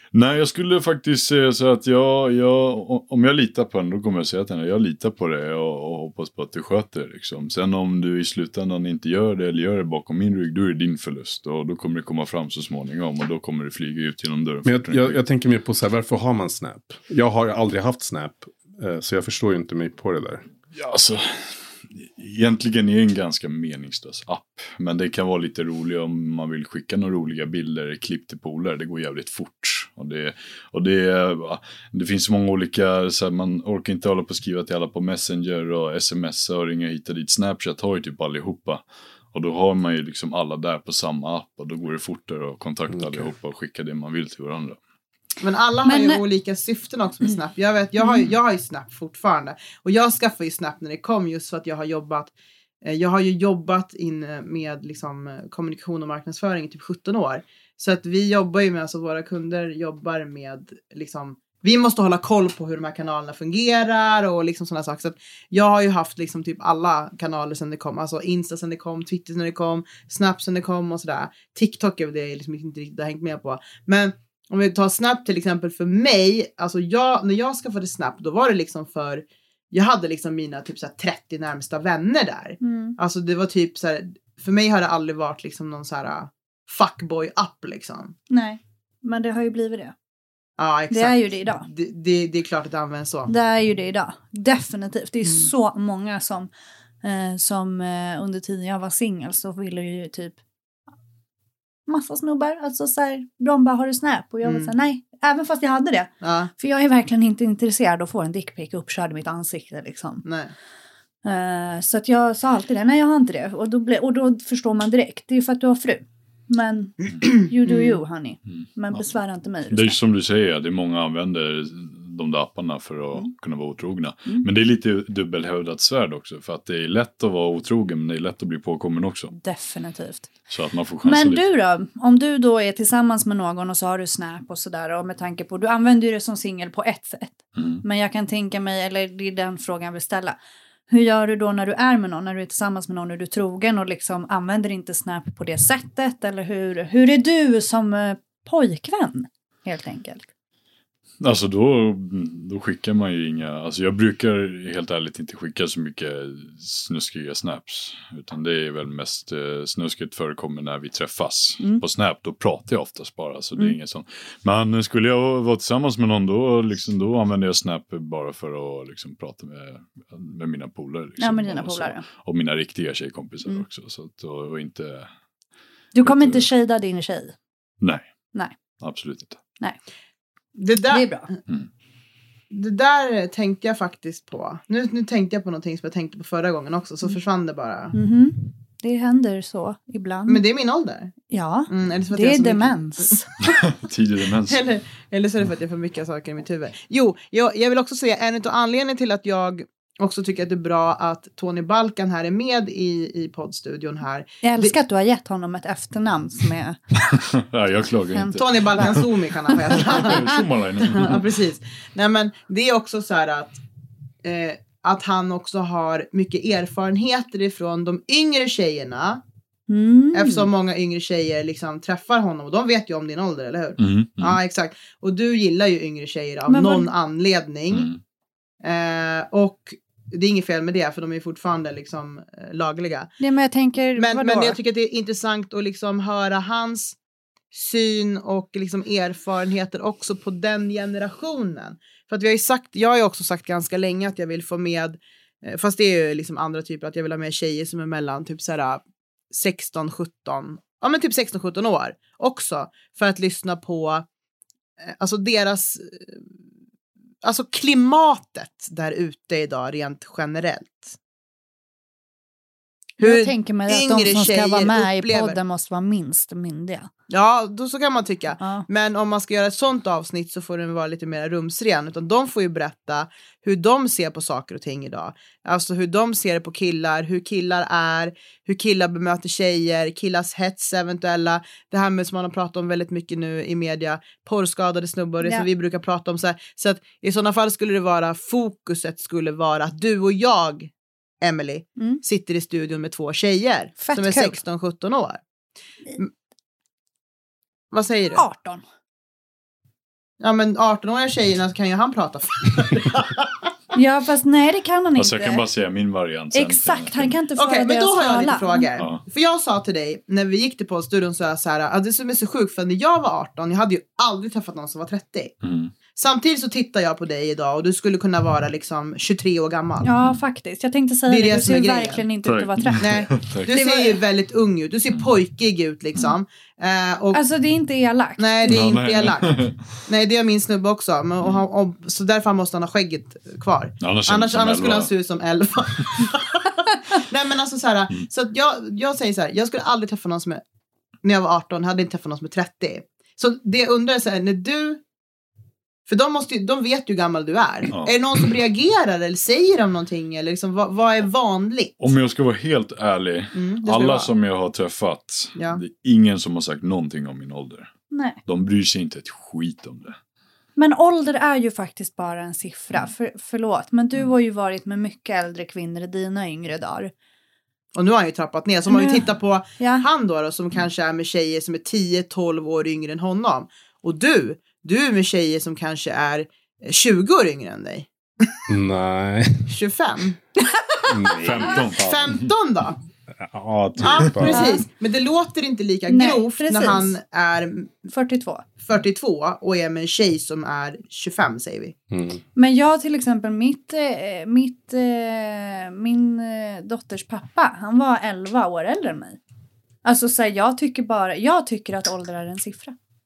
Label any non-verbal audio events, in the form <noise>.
Nej, jag skulle faktiskt säga så att jag, jag, om jag litar på henne, då kommer jag säga till henne, jag litar på det och, och hoppas på att du sköter det. Liksom. Sen om du i slutändan inte gör det eller gör det bakom min rygg, då är det din förlust. Och då kommer det komma fram så småningom och då kommer det flyga ut genom dörren. Men jag, jag, jag tänker mer på så här, varför har man Snap? Jag har aldrig haft Snap. eh, Så jag förstår ju inte mig på det där. Ja, alltså, egentligen är en ganska meningslös app. Men det kan vara lite roligt om man vill skicka några roliga bilder, klipp till polare. Det går jävligt fort. Och det, och det, det finns många olika, så här, man orkar inte hålla på och skriva till alla på Messenger och smsa och ringa hit och dit. Snapchat har ju typ allihopa. Och då har man ju liksom alla där på samma app och då går det fortare att kontakta Okej. allihopa och skicka det man vill till varandra. Men alla har Men- ju olika syften också med Snap. Jag, vet, jag, har, ju- jag har ju Snap fortfarande. Och jag skaffade ju Snap när det kom just för att jag har jobbat eh, jag har ju jobbat in eh, med liksom, eh, kommunikation och marknadsföring i typ 17 år. Så att vi jobbar ju med, alltså våra kunder jobbar med liksom vi måste hålla koll på hur de här kanalerna fungerar och liksom sådana saker. Så att jag har ju haft liksom typ alla kanaler sedan det kom. Alltså Insta sedan det kom, Twitter sedan det kom, Snap sedan det kom och sådär. TikTok är väl det jag liksom inte riktigt har hängt med på. Men om vi tar Snap till exempel för mig, alltså jag, när jag skaffade Snap då var det liksom för, jag hade liksom mina typ så här 30 närmsta vänner där. Mm. Alltså det var typ så här, för mig har det aldrig varit liksom någon så här uh, fuckboy-app liksom. Nej, men det har ju blivit det. Ja, exakt. Det är ju det idag. Det, det, det är klart att det används så. Det är ju det idag. Definitivt. Det är Mm. så många som, eh, som eh, under tiden jag var singel så ville ju typ massa snubbar. Alltså så här, de bara har du Snap? Och jag var Mm. så här, nej. Även fast jag hade det. Ja, För jag är verkligen inte intresserad av att få en dickpic uppkörd i mitt ansikte liksom. nej. Eh, så att jag sa alltid det, nej jag har inte det. Och då, ble, och då förstår man direkt, det är för att du har fru. Men <clears throat> you do you honey. Mm. Men Ja. besvära inte mig. Det är som du säger, det är många använder de där apparna för att Mm. kunna vara otrogna. Mm. Men det är lite dubbelhävdat svärd också. För att det är lätt att vara otrogen men det är lätt att bli påkommen också. Definitivt. Så att man får chansa Men lite. du då? Om du då är tillsammans med någon och så har du Snap och sådär och med tanke på, du använder ju det som singel på ett sätt. Mm. Men jag kan tänka mig, eller det är den frågan jag vill ställa. Hur gör du då när du är med någon, när du är tillsammans med någon, är du trogen och liksom använder inte Snap på det sättet? Eller hur, hur är du som eh, pojkvän, helt enkelt? Alltså då, då skickar man ju inga, alltså jag brukar helt ärligt inte skicka så mycket snuskiga snaps. Utan det är väl mest eh, snusket förekommer när vi träffas. Mm. På Snap då pratar jag oftast bara, så det är Mm. inget sånt. Men skulle jag vara tillsammans med någon då, liksom, då använder jag Snap bara för att liksom, prata med, med mina polare. Liksom, Ja, med dina polare. Och mina riktiga tjejkompisar Mm. också. Så att, och, och inte, Du kommer inte shada din tjej? nej. Nej. Absolut inte. Det där, Det är bra. det där tänkte jag faktiskt på. Nu, nu tänkte jag på någonting som jag tänkte på förra gången också, så försvann det bara. Mhm. Det händer så ibland. Men det är min ålder. ja, Mm, eller så att det jag är demens. <laughs> Tidig demens. Eller, eller så är det för att jag får mycket saker i mitt huvud. Jo, jag, jag vill också säga en av anledningarna till att jag också tycker att det är bra att Tony Balkan här är med i, i poddstudion här. Jag älskar att du har gett honom ett efternamn som är... <laughs> Nej, jag klagar inte. Tony Balkan Zoomi kan han få <laughs> <laughs> ja, precis. Nej, men det är också så här att, eh, att han också har mycket erfarenheter ifrån de yngre tjejerna. Mm. Eftersom många yngre tjejer liksom träffar honom och de vet ju om din ålder, eller hur? Mm, mm, Ja, exakt. Och du gillar ju yngre tjejer av Men någon anledning. mm. Eh, och det är inget fel med det, för de är fortfarande liksom eh, lagliga. Nej, men jag tänker, Men, vadå? men jag tycker att det är intressant att liksom höra hans syn och liksom erfarenheter också på den generationen. För att vi har ju sagt, jag har ju också sagt ganska länge att jag vill få med, eh, fast det är ju liksom andra typer, att jag vill ha med tjejer som är mellan typ såhär 16, 17, ja men typ 16, 17 år också. För att lyssna på, eh, alltså deras, eh, alltså klimatet där ute idag rent generellt. Hur jag tänker mig att de som ska vara med i upplever- podden måste vara minst myndiga. Ja, då så kan man tycka. Ja. Men om man ska göra ett sånt avsnitt så får den vara lite mer rumsren. Utan de får ju berätta hur de ser på saker och ting idag. Alltså hur de ser på killar, hur killar är, hur killar bemöter tjejer, killars hets eventuella. Det här med som man har pratat om väldigt mycket nu i media, porrskadade snubbar, det Ja. som vi brukar prata om. Så, här. så att i sådana fall skulle det vara, fokuset skulle vara att du och jag, Emily, Mm. sitter i studion med två tjejer Fett som är kul. 16-17 år. Mm. Vad säger du? 18. Ja men 18-åriga tjejerna kan ju han prata för. <laughs> Ja, fast nej det kan han Alltså inte. jag kan bara säga min variant. sen. Exakt, han kan inte föra Okej, men då har jag lite frågor. Ja. För jag sa till dig när vi gick till poddstudion så jag så här, att det som är så sjukt för när jag var 18, jag hade ju aldrig träffat någon som var 30. Mm. Samtidigt så tittar jag på dig idag och du skulle kunna vara liksom 23 år gammal. Ja, faktiskt. Jag tänkte säga Det det. Du ser grejen. verkligen inte ut att vara Tack. 30. Nej, <laughs> Tack. du ser ju väldigt ung ut, du ser pojkig ut liksom. Eh, och, Alltså det är inte elakt. nej, det är Ja, inte nej. elakt. <laughs> Nej, det är min snubbe också. Men, och, och, så därför måste han ha skägget kvar. Annars, Annars, annars skulle han se ut som 11. <laughs> Nej men alltså så här, så att jag, jag säger så här, jag skulle aldrig träffa någon som är, när jag var 18, hade inte träffat någon som är 30. Så det jag undrar är så här, när du, för de, måste, ju- de vet ju hur gammal du är. Ja. Är det någon som reagerar eller säger de någonting? Eller liksom, vad, vad är vanligt? Om jag ska vara helt ärlig. Mm, Alla som jag har träffat. Ja. Det är ingen som har sagt någonting om min ålder. Nej. De bryr sig inte ett skit om det. Men ålder är ju faktiskt bara en siffra. Mm. För, förlåt, men du har ju varit med mycket äldre kvinnor i dina yngre dagar. Och nu har han ju trappat ner. Så om man ju tittar på Ja. han då, då som kanske är med tjejer som är 10-12 år yngre än honom. Och du, du är med tjejer som kanske är eh, 20 år yngre än dig. Nej. 25. Nej. 15. 15 då? Ja, typ. Ja, precis. Men det låter inte lika Nej, grovt precis. när han är 42. 42 och är med en tjej som är 25 säger vi. Mm. Men jag till exempel, mitt, eh, mitt, eh, min eh, dotters pappa, han var 11 år äldre än mig. Alltså så här, jag tycker bara, jag tycker att ålder är en siffra.